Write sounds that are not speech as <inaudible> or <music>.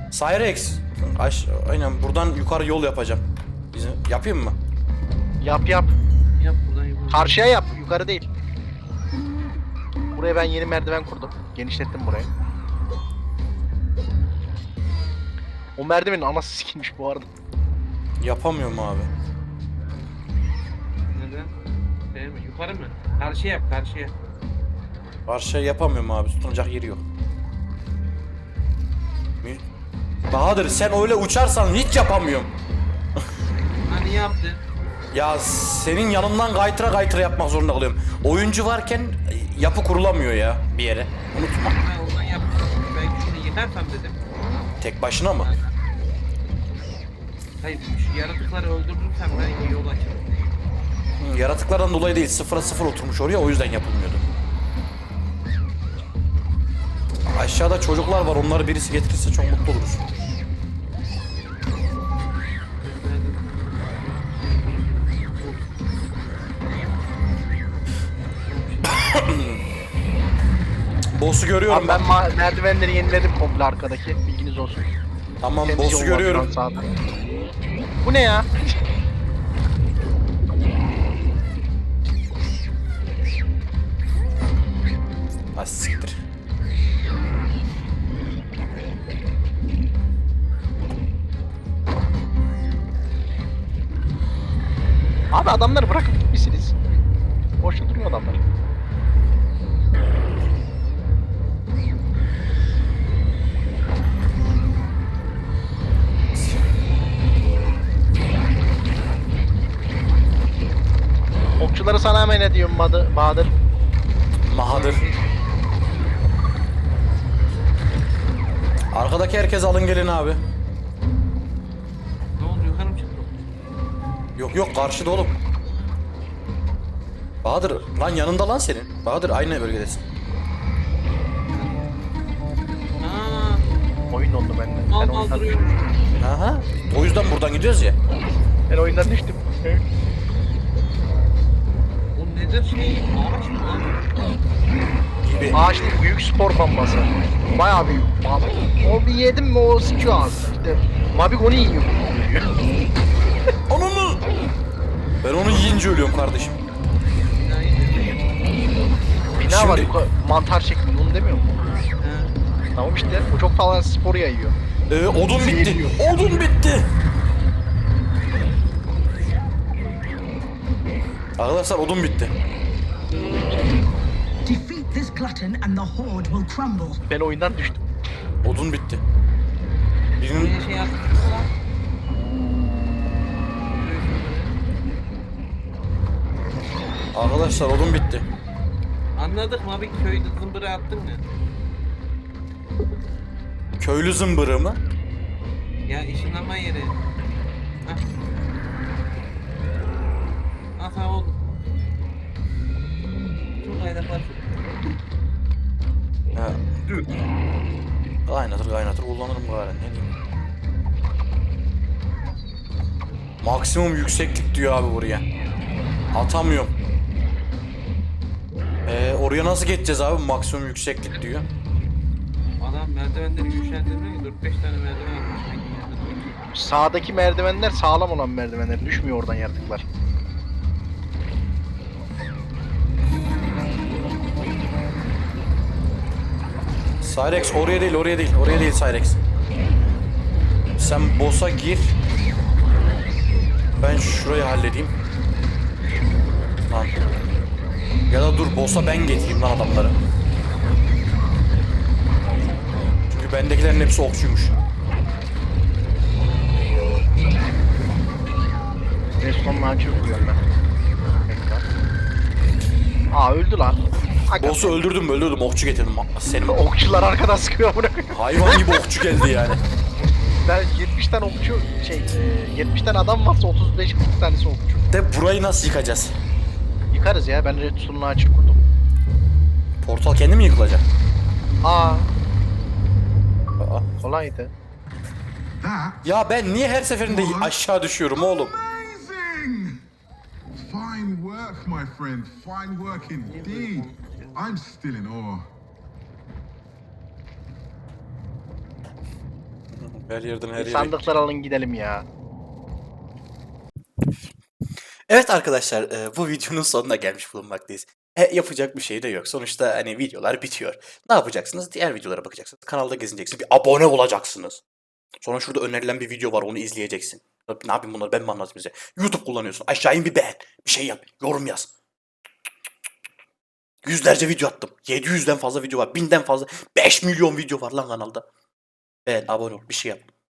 Cyrex. Aş aynen buradan yukarı yol yapacağım. Bizi yapayım mı? Yap yap. Yap buradan yap. Karşıya yap. Yukarı değil. Buraya ben yeni merdiven kurdum. Genişlettim burayı. O merdivenin anası sikilmiş bu arada. Yapamıyorum abi. Neden? Değil mi? Yukarı mı? Karşıya yap karşıya. Karşıya yapamıyorum abi. Tutunacak yeri yok. Bahadır sen öyle uçarsan hiç yapamıyorum. Hani yaptın? Ya senin yanından kaytıra kaytıra yapmak zorunda kalıyorum. Oyuncu varken yapı kurulamıyor ya bir yere. Unutma. Ben ondan yaptım. Belki şunu yıkarsam dedim. Tek başına mı? Hayır şu yaratıkları öldürürsem belki yol açarım. Hı, Yaratıklardan dolayı değil. Sıfıra sıfır oturmuş oraya o yüzden yapılmıyordu. Aşağıda çocuklar var. Onları birisi getirirse çok mutlu oluruz. <coughs> Boss'u görüyorum Abi ben. ben ma- merdivenleri yeniledim komple arkadaki. Bilginiz olsun. Tamam Temiz boss'u görüyorum. sağda. Bu ne ya? Abi adamları bırakıp gitmişsiniz. Boşta duruyor adamlar. Okçuları sana emanet ediyorum Bahadır. Bahadır. Mahadır. Arkadaki herkes alın gelin abi. Ne oldu yukarı mı çıktı? Yok yok karşıda oğlum. Bahadır lan yanında lan senin. Bahadır aynı bölgedesin. Aa, Oyun oldu bende. mal Ben mal oyundan, duruyor. Aha. O yüzden buradan gidiyoruz ya. ben oyundan düştüm. O nedir şey? Ağaç mı lan? Gibi. Ağaçlı büyük spor bombası. Bayağı büyük. Abi, o bir yedim mi o sıçıyor ağzına. İşte Mabik onu yiyor. Ben onu yiyince ölüyorum kardeşim. Bina var Şimdi- yukarı, mantar şeklinde onu demiyor mu? Tamam işte o çok fazla spor yayıyor. Ee, odun bitti. Zehirliyor. Odun bitti. Arkadaşlar odun bitti. Defeat this glutton and the horde will crumble. Ben oyundan düştüm. Odun bitti. Birinin şey lan? Arkadaşlar odun bitti. Anladık mı abi köyde zımbırı attın mı? Köylü zımbırı mı? Ya ışınlanma yeri. Hah. Ha tamam oldu. Çok aydaklar çok. Ha. Kaynatır kaynatır kullanırım gari ne diyeyim. Maksimum yükseklik diyor abi buraya. Atamıyorum. Oraya nasıl geçeceğiz abi maksimum yükseklik diyor. Adam merdivenleri güçlendirmiyor ki 4-5 tane merdiven yapmış. Sağdaki merdivenler sağlam olan merdivenler. Düşmüyor oradan yaratıklar. Cyrex oraya değil oraya değil oraya değil Cyrex. Sen boss'a gir. Ben şurayı halledeyim. Lan. Ya da dur boss'a ben getireyim lan adamları. Çünkü bendekilerin hepsi okçuymuş. Respawn launcher kuruyorum ben. Aa öldü lan. Aga, Boss'u öldürdüm öldürdüm okçu getirdim. Senin Okçular arkadan sıkıyor bunu. hayvan gibi okçu geldi yani. Ben 70 tane okçu şey e, 70 tane adam varsa 35 40 tanesi okçu. De burayı nasıl yıkacağız? Yıkarız ya ben Redstone'un launcher kurdum. Portal kendi mi yıkılacak? Aa Aa. kolaydı. Ya ben niye her seferinde aşağı düşüyorum oğlum? Fine work, my friend. Fine work indeed. I'm still in awe. Her yerden her yere. Sandıklar alın gidelim ya. Evet arkadaşlar e, bu videonun sonuna gelmiş bulunmaktayız. E, yapacak bir şey de yok. Sonuçta hani videolar bitiyor. Ne yapacaksınız? Diğer videolara bakacaksınız. Kanalda gezineceksiniz. Bir abone olacaksınız. Sonra şurada önerilen bir video var onu izleyeceksin. Ne yapayım bunları ben mi anlatayım size? YouTube kullanıyorsun. Aşağı in bir beğen. Bir şey yap. Yorum yaz. Yüzlerce video attım. 700'den fazla video var. 1000'den fazla. 5 milyon video var lan kanalda. Beğen, abone ol. Bir şey yap.